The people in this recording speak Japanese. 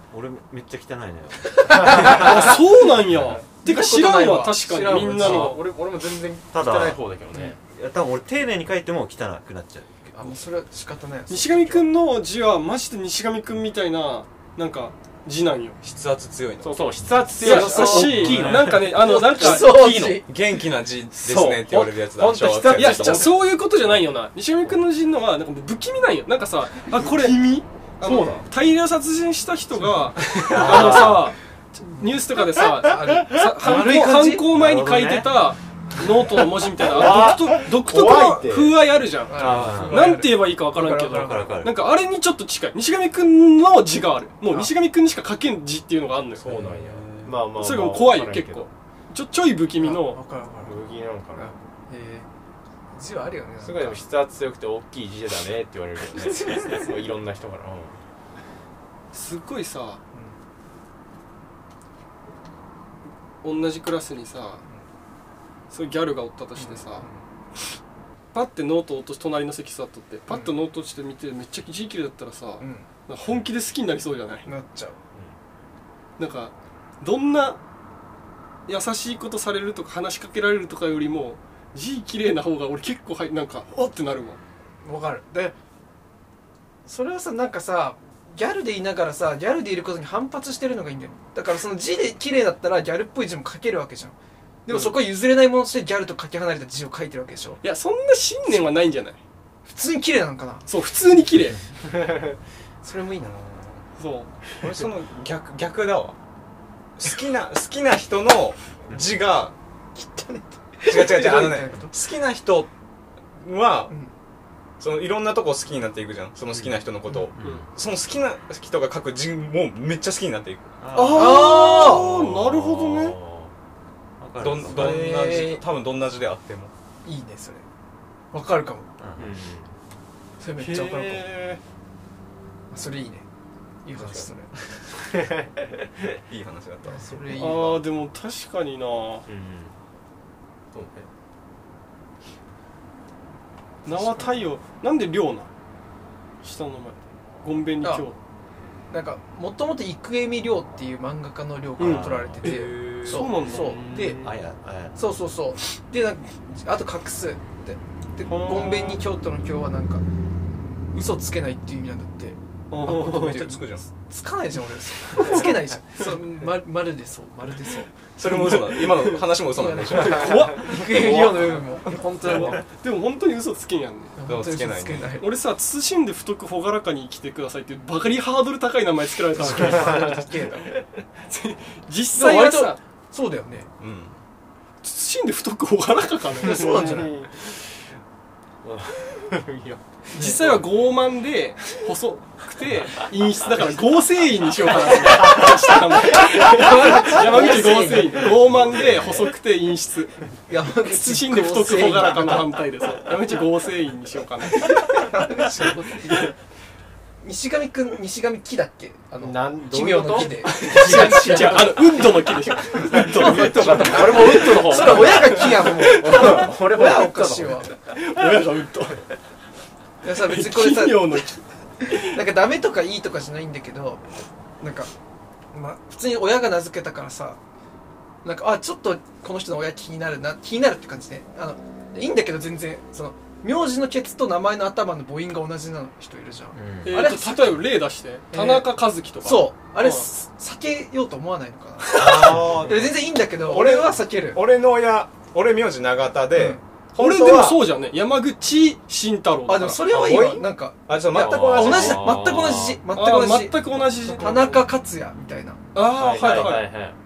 俺めっちゃ汚いのよあそうなんやてか知らんわ見たことないわ確知からんにわみんなの俺も全然た汚いだ方だけどねいや多分俺丁寧に書いても汚くなっちゃうあもうそれは仕 方ないよ西上くんの字はマジで西上くんみたいななんか字なんよ筆圧強いのそうそう筆圧いや強い優しいなんかねあのなんか そういいのし元気な字ですそうねって言われるやつだほんと小学生いいや、やじゃあそういうことじゃないよな。西上くんの人のは、なんかもう不気味なんよ。なんかさ、あ、これ、あのそうなの大量殺人した人が、あのさ、ニュースとかでさ、あるさ犯悪い行感じ犯行前に書いてた、ノートの文字みたいな独特独特怖いのって風合いあるじゃんあーなんて言えばいいか分からんけわかるわどわかるなんかあれにちょっと近い西上くんの字があるもう西上くんにしか書けん字っていうのがあるのよそうなんやまあまあまあそれがもう怖いわよからんけ結ど構ちょちょい不気味わのかるわかる麦なんかなえー字はあるよねすごいでも筆圧強くて大きい字だねって言われるけどねすごいいろんな人 から、うんすっごいさ同じクラスにさそういうギャルがおったとしてさパッてノート落とし隣の席座っとってパッとノート落ちて見てめっちゃ字綺麗だったらさうんうんなんか本気で好きになりそうじゃないうんなっちゃうなんかどんな優しいことされるとか話しかけられるとかよりも字綺麗な方が俺結構はいなんかおってなるもんわかるでそれはさなんかさギャルでいながらさギャルでいることに反発してるのがいいんだよだからその字で綺麗だったらギャルっぽい字も書けるわけじゃんでもそこは譲れないものとしてギャルとかけ離れた字を書いてるわけでしょいやそんな信念はないんじゃない普通に綺麗なのかなそう普通に綺麗それもいいなそう俺その逆逆だわ好きな好きな人の字が汚ね違う違う違うあのね好きな人は、うんそのいろんなとこ好きになっていくじゃんその好きな人のことを、うんその好きな人が書く字もめっちゃ好きになっていくあーなるほどねわかるどんどんなへ字ー多分どんな字であってもいいねそれわかるかもそれめっちゃわかるかもへそれいいねいい話それいい話だったわそーれいいあわーでも確かになうんうんそうね名は太陽なんで亮な下の名前ゴンベンに今日なんかもともと生江美涼っていう漫画家の涼から取られてて、ーそうなんだそうであやあやそうそうそうでなんかあと隠すってでほーごんべんに京都の京はなんか嘘つけないっていう意味なんだってめっちゃつくじゃんつかないじゃん俺つけないじゃんそうままるでそうまるでそうそれも嘘だ今の話も嘘なんでしょ怖っ育英美涼の部分も本当だもでも本当に嘘つけんやんね本当に嘘つけつけない俺さ慎んで太く朗らかに生きてくださいっていうバカにハードル高い名前つけられたわ け実際はでもさ割そうだよねうん慎んで太く朗らかかね そうなんじ ゃないいや実際は傲慢で細く て陰湿だから合成院にしようかなって下の名前山口合成院傲慢で細くて陰湿山口慎んで太く朗らかの反対でさ山口合成院にしようかなって西上くん西上木だっけあのなんど奇ういう妙このと木で違う違うあのウッドの木でしょ俺もウッドの方それ親が木やんもう俺もおかしいわ親がウッドいやさ別にこれさ奇妙の木なんかダメとかいいとかじゃないんだけどなんか、まあ、普通に親が名付けたからさなんかあちょっとこの人の親気になるな気になるって感じねあのいいんだけど全然その名字のケツと名前の頭の母音が同じな人いるじゃん、えあれー、と例えば例出して田中和樹とか、そうあれ、うん避けようと思わないのかあないや全然いいんだけど俺俺は避ける俺の親俺名字永田で、うん俺本で当もはそうじゃんね山口慎太郎だからあでもそれはいいわあなんかあそう全くあ同同じじだだあ全ーく同じ字全くあ同じー字全く同じ字田中克也みたいなああーはいはい、いはい